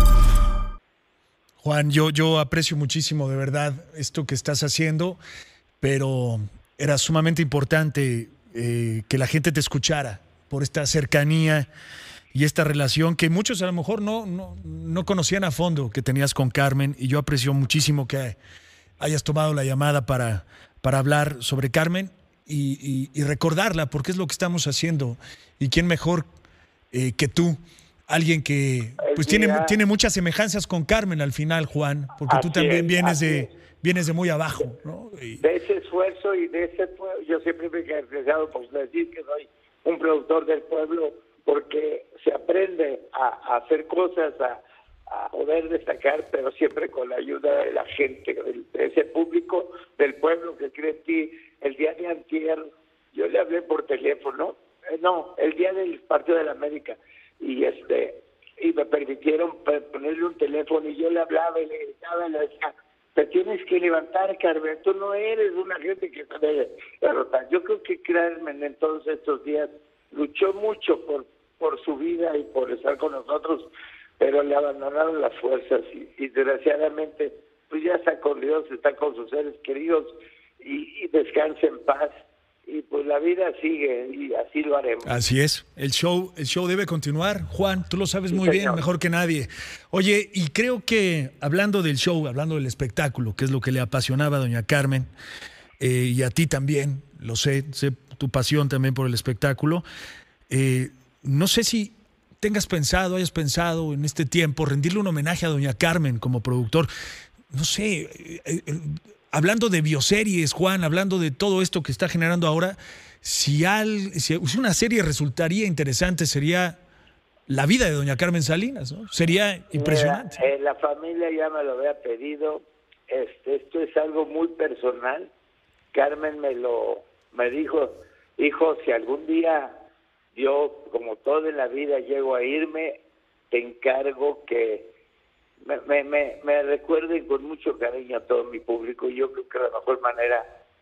Juan, yo, yo aprecio muchísimo de verdad esto que estás haciendo, pero era sumamente importante eh, que la gente te escuchara por esta cercanía y esta relación que muchos a lo mejor no, no, no conocían a fondo que tenías con Carmen y yo aprecio muchísimo que hayas tomado la llamada para, para hablar sobre Carmen y, y, recordarla porque es lo que estamos haciendo y quién mejor eh, que tú alguien que pues tiene, tiene muchas semejanzas con Carmen al final, Juan, porque tú también vienes de vienes de muy abajo, ¿no? De ese esfuerzo y de ese yo siempre me he caracterizado por decir que soy un productor del pueblo porque se aprende a, hacer cosas, a, poder destacar, pero siempre con la ayuda de la gente, de ese público del pueblo que cree en ti. El día de antier, yo le hablé por teléfono, eh, no, el día del partido de la América, y este y me permitieron ponerle un teléfono y yo le hablaba y le gritaba y le decía, te tienes que levantar, Carmen, tú no eres una gente que debe derrotar. Yo creo que Carmen en todos estos días luchó mucho por, por su vida y por estar con nosotros, pero le abandonaron las fuerzas y, desgraciadamente pues ya está con Dios, está con sus seres queridos y, y descansa en paz y pues la vida sigue y así lo haremos. Así es, el show, el show debe continuar. Juan, tú lo sabes muy bien, mejor que nadie. Oye, y creo que hablando del show, hablando del espectáculo, que es lo que le apasionaba a doña Carmen, eh, y a ti también, lo sé, sé tu pasión también por el espectáculo. Eh, no sé si tengas pensado, hayas pensado en este tiempo rendirle un homenaje a doña Carmen como productor. No sé, eh, hablando de bioseries, Juan, hablando de todo esto que está generando ahora, si, al, si una serie resultaría interesante, sería la vida de doña Carmen Salinas, ¿no? Sería impresionante. Eh, la familia ya me lo había pedido. Este, esto es algo muy personal. Carmen me lo me dijo, hijo, si algún día yo, como todo en la vida, llego a irme, te encargo que me, me, me, recuerden con mucho cariño a todo mi público. Yo creo que la mejor manera,